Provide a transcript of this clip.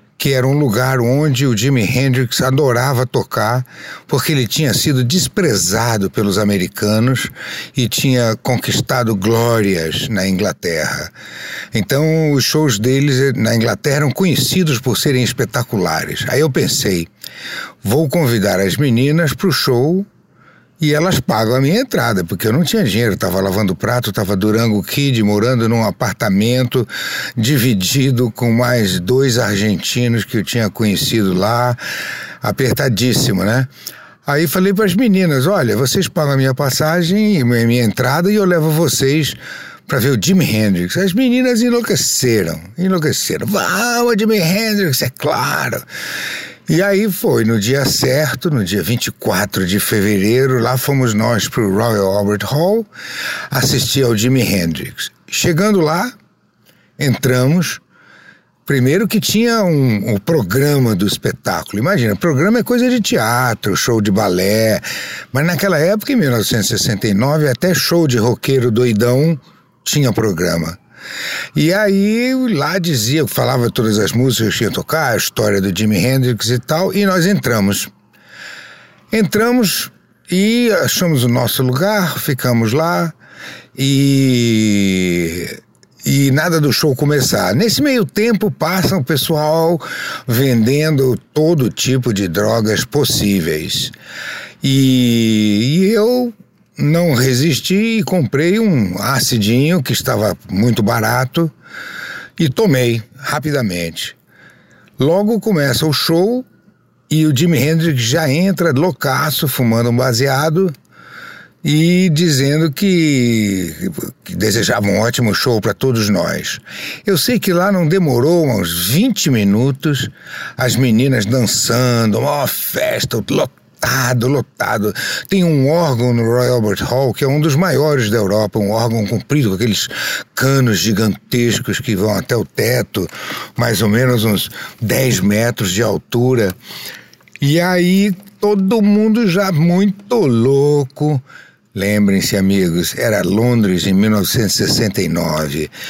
que era um lugar onde o Jimi Hendrix adorava tocar, porque ele tinha sido desprezado pelos americanos e tinha conquistado glórias na Inglaterra. Então, os shows deles na Inglaterra eram conhecidos por serem espetaculares. Aí eu pensei, vou convidar as meninas para o show e elas pagam a minha entrada, porque eu não tinha dinheiro, estava lavando prato, estava Durango Kid, morando num apartamento dividido com mais dois argentinos que eu tinha conhecido lá, apertadíssimo, né? Aí falei para as meninas: olha, vocês pagam a minha passagem e minha entrada e eu levo vocês para ver o Jimi Hendrix. As meninas enlouqueceram, enlouqueceram. Vamos, Jimi Hendrix, é claro. E aí foi no dia certo, no dia 24 de fevereiro, lá fomos nós para o Royal Albert Hall assistir ao Jimi Hendrix. Chegando lá, entramos. Primeiro que tinha um, um programa do espetáculo. Imagina, programa é coisa de teatro, show de balé. Mas naquela época, em 1969, até show de roqueiro doidão tinha programa. E aí lá dizia, falava todas as músicas que ia tocar, a história do Jimi Hendrix e tal, e nós entramos. Entramos e achamos o nosso lugar, ficamos lá e e nada do show começar. Nesse meio tempo passa o pessoal vendendo todo tipo de drogas possíveis. E, e eu não resisti e comprei um acidinho que estava muito barato e tomei rapidamente. Logo começa o show e o Jimi Hendrix já entra loucaço, fumando um baseado e dizendo que, que desejava um ótimo show para todos nós. Eu sei que lá não demorou uns 20 minutos, as meninas dançando, uma festa, lotado, lotado. Tem um órgão no Royal Albert Hall que é um dos maiores da Europa, um órgão comprido com aqueles canos gigantescos que vão até o teto, mais ou menos uns 10 metros de altura. E aí todo mundo já muito louco, Lembrem-se, amigos, era Londres em 1969.